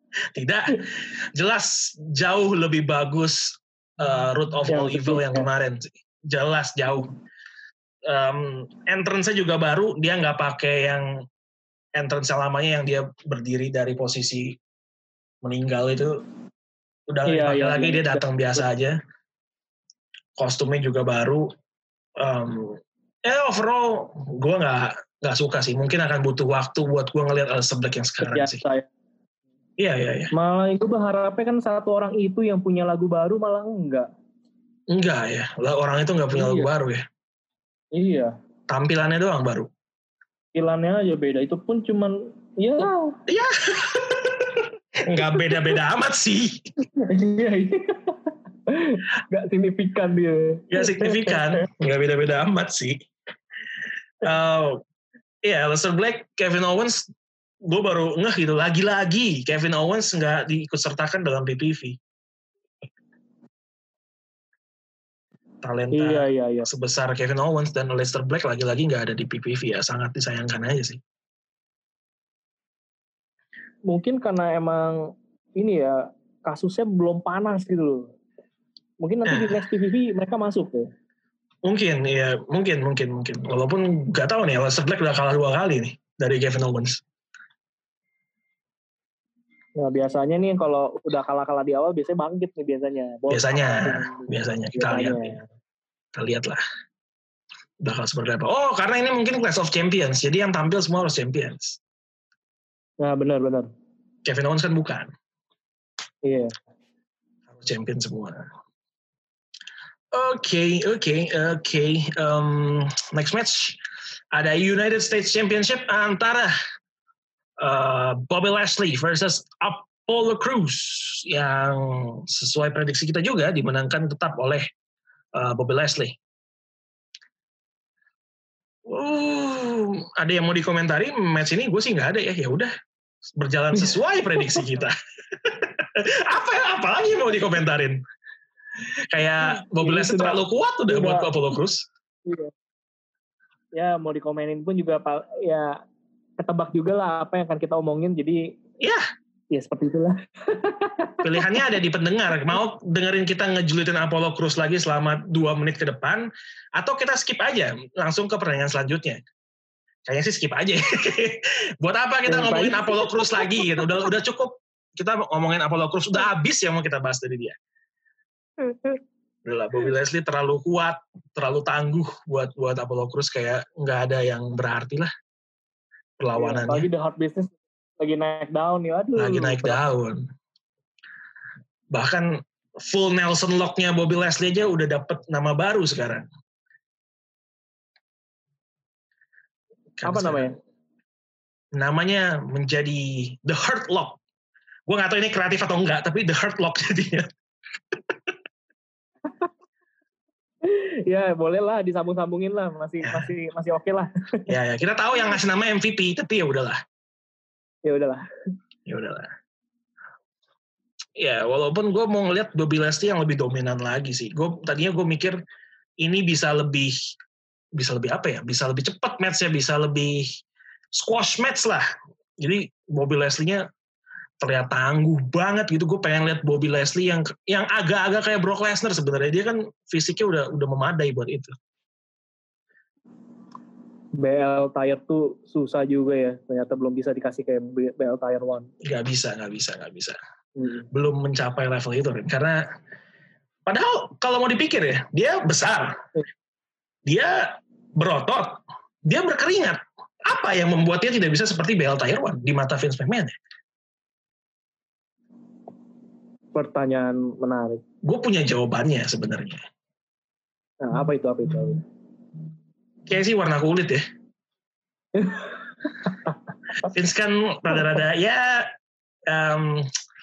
tidak. Jelas jauh lebih bagus uh, Root of All Evil yang kemarin. Jelas jauh um, entrance-nya juga baru, dia nggak pakai yang entrance lamanya yang dia berdiri dari posisi meninggal itu udah iya, iya, lagi iya, dia datang iya. biasa aja kostumnya juga baru um, eh overall gue nggak nggak suka sih mungkin akan butuh waktu buat gue ngelihat Alistair Black yang sekarang biasa, sih ya. iya iya iya malah itu berharapnya kan satu orang itu yang punya lagu baru malah enggak enggak ya orang itu nggak punya iya. lagu baru ya Iya. Tampilannya doang baru. Tampilannya aja beda. Itu pun cuman ya. Iya. Nggak beda-beda amat sih. iya. iya. Nggak signifikan dia. Nggak signifikan. Nggak beda-beda amat sih. Uh, Iya, Aleister Black, Kevin Owens, gue baru ngeh gitu. Lagi-lagi Kevin Owens nggak diikut sertakan dalam PPV. Talenta Iya iya iya. sebesar Kevin Owens dan Aleister Black lagi-lagi nggak ada di PPV ya. Sangat disayangkan aja sih. Mungkin karena emang ini ya kasusnya belum panas gitu loh. Mungkin nanti di Nah. next PVV mereka masuk ya. Mungkin, ya mungkin, mungkin, mungkin. Walaupun nggak tahu nih, Aleister Black udah kalah dua kali nih dari Kevin Owens. Nah biasanya nih kalau udah kalah-kalah di awal biasanya bangkit nih biasanya. Biasanya, biasanya kita biasanya. lihat. ya. Kita lihat lah. Bakal seperti apa. Oh, karena ini mungkin Clash of Champions. Jadi yang tampil semua harus Champions. Nah benar-benar. Kevin Owens kan bukan. Iya. Harus champion semua. Oke, oke, oke. Um, next match ada United States Championship antara uh, Bobby Lashley versus Apollo Crews yang sesuai prediksi kita juga dimenangkan tetap oleh uh, Bobby Lashley. Uh, ada yang mau dikomentari match ini? Gue sih nggak ada ya. Ya udah berjalan sesuai prediksi kita. apa ya? Apalagi yang mau dikomentarin? Kayak Bobby Ini Lashley sudah- terlalu kuat udah sudah- buat Apollo Crews. Iya. Ya mau dikomenin pun juga ya ketebak juga lah apa yang akan kita omongin jadi Iya. ya seperti itulah. Pilihannya ada di pendengar. Mau dengerin kita ngejulitin Apollo Crews lagi selama dua menit ke depan, atau kita skip aja langsung ke pertanyaan selanjutnya. Kayaknya sih skip aja. Buat apa kita ngomongin. Apollo Crews lagi? Gitu. Udah udah cukup. Kita ngomongin Apollo Crews udah habis yang mau kita bahas dari dia. Udah lah, Bobby Leslie terlalu kuat, terlalu tangguh buat buat Apollo Crews kayak nggak ada yang berarti lah perlawanannya. Lagi the hot business lagi naik down nih. Aduh. lagi naik daun. Bahkan full Nelson Lock-nya Bobby Leslie aja udah dapet nama baru sekarang. Apa namanya? Namanya menjadi The Hurt Lock. Gue gak tahu ini kreatif atau enggak, tapi The Hurt Lock jadinya. ya boleh lah disambung-sambungin lah masih Ya. masih masih oke lah. ya, ya, kita tahu yang ngasih nama MVP, tapi ya udahlah. Ya udahlah. Ya udahlah. Ya, walaupun gue mau ngeliat Bobby Leslie yang lebih dominan lagi sih. Gue tadinya gue mikir ini bisa lebih bisa lebih apa ya? Bisa lebih cepat matchnya, bisa lebih squash match lah. Jadi Bobby Leslie-nya terlihat tangguh banget gitu. Gue pengen lihat Bobby Leslie yang yang agak-agak kayak Brock Lesnar sebenarnya. Dia kan fisiknya udah udah memadai buat itu. BL Tire tuh susah juga ya. Ternyata belum bisa dikasih kayak BL Tire One. Gak bisa, gak bisa, gak bisa. Hmm. belum mencapai level itu Rin. karena padahal kalau mau dipikir ya dia besar dia berotot dia berkeringat apa yang membuat dia tidak bisa seperti BL Taiwan di mata Vince McMahon ya? Pertanyaan menarik. gue punya jawabannya sebenarnya Nah, apa itu apa itu? Apa itu? kayak sih warna kulit ya Vince kan rada-rada ya em,